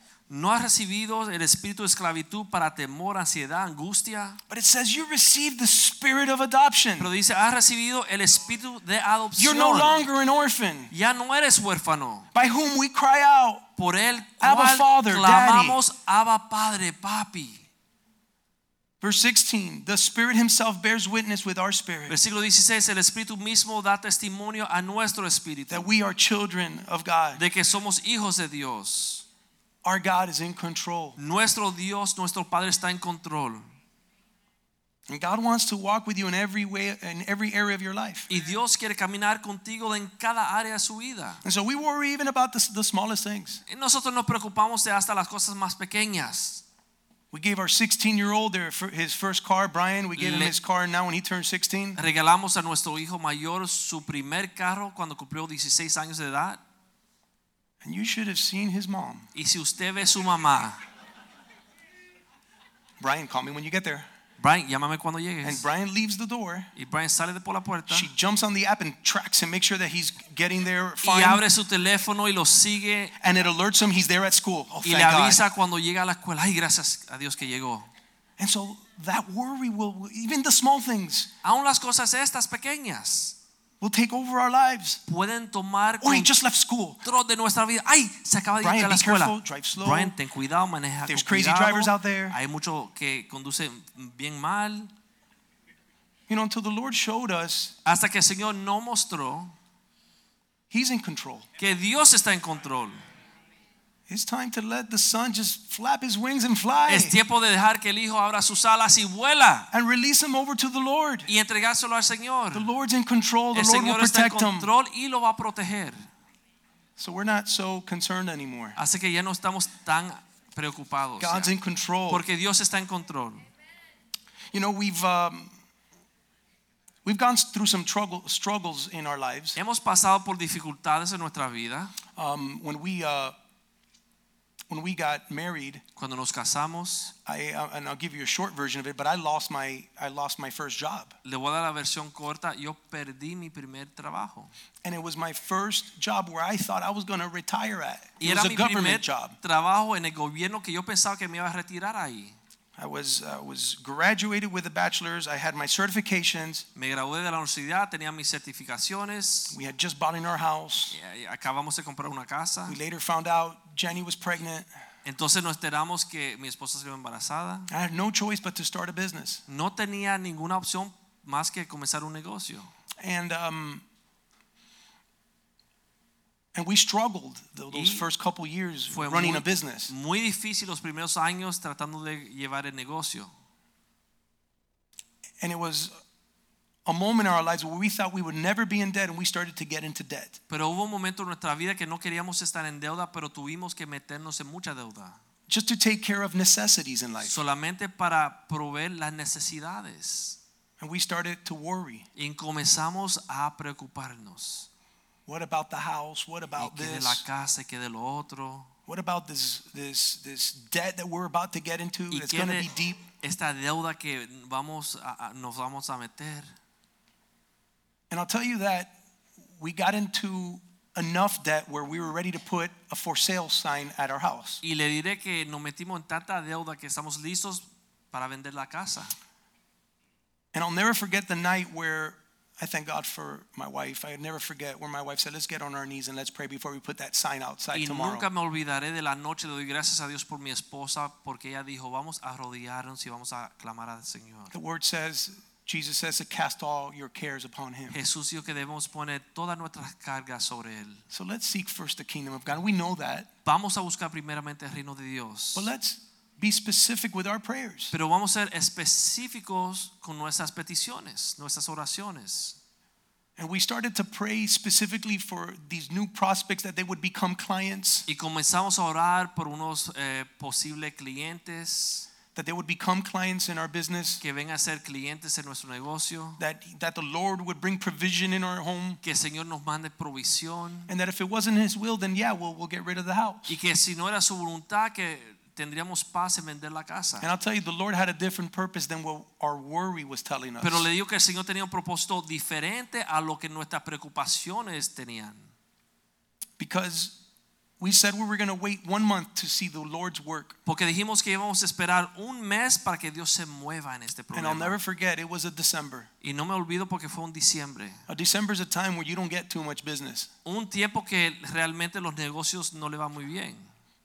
No has recibido el espíritu de esclavitud para temor, ansiedad, angustia. But it says you received the spirit of adoption. Pero dice, has recibido el espíritu de You're adopción. no longer an orphan ya no eres huérfano. by whom we cry out, Por él Abba, cual Father, clamamos Abba Padre, Papi. Verse 16, the Spirit Himself bears witness with our spirit Versículo 16, el Espíritu mismo da testimonio a nuestro espíritu that we are children of God. de que somos hijos de Dios. Our God is in control. Nuestro Dios, nuestro Padre está en control. And God wants to walk with you in every way, in every area of your life. Y Dios quiere caminar contigo en cada área de su vida. And so we worry even about the, the smallest things. Y nosotros nos preocupamos de hasta las cosas más pequeñas. We gave our 16 year old their, fir- his first car, Brian. We gave him Le- his car now when he turned 16. Regalamos a nuestro hijo mayor su primer carro cuando cumplió 16 años de edad. And you should have seen his mom. Y si usted ve su mamá, Brian, call me when you get there. Brian, llámame cuando And llegues. Brian leaves the door. Y Brian sale de por la puerta She jumps on the app and tracks him, make sure that he's getting there y fine. abre su teléfono y lo sigue And it alerts him he's there at school. Oh, y thank le God. avisa cuando llega a la escuela. Ay, gracias a Dios que llegó. And so that worry will, even the small things, Aún las cosas estas pequeñas will take over our lives. pueden tomar Oh, he control just left school. de nuestra vida. Ay, se acaba de ir Brian, a la be escuela. careful, drive slow. Brian, ten cuidado, maneja There's con crazy cuidado. drivers out there. Hay muchos que conducen bien mal. You know, until the Lord showed us Hasta que el Señor no mostró he's in control. que Dios está en control. It's time to let the sun just flap his wings and fly Es tiempo de dejar que el hijo abra sus alas y vuela and release him over to the Lord. y entregárselo al Señor. The Lord's in control. The El Lord will Señor está en protect him. control y lo va a proteger. So we're not so concerned anymore. Así que ya no estamos tan preocupados. ya. God's in control. Porque Dios está en control. You know, we've um, we've gone through some struggle, struggles in our lives. Hemos pasado por dificultades en nuestra vida. Um, when we uh, when we got married, Cuando nos casamos, I uh, and I'll give you a short version of it, but I lost my I lost my first job, le voy a dar la versión corta, yo perdí mi primer trabajo. and it was my first job where I thought I was going to retire at. Y It era was a mi primer government job. trabajo en el gobierno que yo pensaba que me iba a retirar ahí. I was uh, was graduated with a bachelor's. I had my certifications. Me gradué de la universidad, tenía mis certificaciones, We had just bought in our house. eh, acabamos de comprar una casa. We later found out Jenny was pregnant. Entonces nos enteramos que mi esposa se quedó embarazada. I had no choice but to start a business. No tenía ninguna opción más que comenzar un negocio. and um, and we struggled th- those Y first couple years fue running muy- a business. Muy difícil los primeros años tratando de llevar el negocio. And it was a moment in our lives where we thought we would never be in debt, and we started to get into debt. Pero hubo un momento en nuestra vida que no queríamos estar en deuda, pero tuvimos que meternos en mucha deuda. Just to take care of necessities in life. Solamente para proveer las necesidades. And we started to worry. Y comenzamos a preocuparnos. What about the house? What Y about que de la this? casa y que de lo otro. What about this this this debt that we're about to get into? ¿Y It's qué going to de be deep. esta deuda que vamos a- a- nos vamos a meter? And I'll tell you that we got into enough debt where we were ready to put a for sale sign at our house. Y le diré que nos metimos en tanta deuda que estamos listos para vender la casa. And I'll never forget the night where I thank God for my wife. I never forget where my wife said, "Let's get on our knees and let's pray before we put that sign outside Y tomorrow." nunca me olvidaré de la noche. Le doy gracias a Dios por mi esposa porque ella dijo, vamos a rodearnos y vamos a clamar al Señor. The word says, Jesus says to cast all your cares upon him. Jesús dijo que debemos poner todas nuestras cargas sobre Él. So let's seek first the kingdom of God. We know that, Vamos a buscar primeramente el reino de Dios. but let's be specific with our prayers. Pero vamos a ser específicos con nuestras peticiones, nuestras oraciones. And we started to pray specifically for these new prospects that they would become clients, Y comenzamos a orar por unos eh, posibles clientes that they would become clients in our business, que vengan a ser clientes en nuestro negocio. that, that the Lord would bring provision in our home, Que el Señor nos mande provisión. and that if it wasn't His will, then yeah, we'll, we'll get rid of the house. Y que si no era su voluntad, que tendríamos paz en vender la casa. And I'll tell you, the Lord had a different purpose than what our worry was telling us. Pero le digo que el Señor tenía un propósito diferente a lo que nuestras preocupaciones tenían. Because we said we were going to wait one month to see the Lord's work. Porque dijimos que íbamos a esperar un mes para que Dios se mueva en este And I'll never problema. forget, it was a December. Y no me olvido porque fue un diciembre. A December is a time where you don't get too much business. Un tiempo que realmente los negocios no le va muy bien.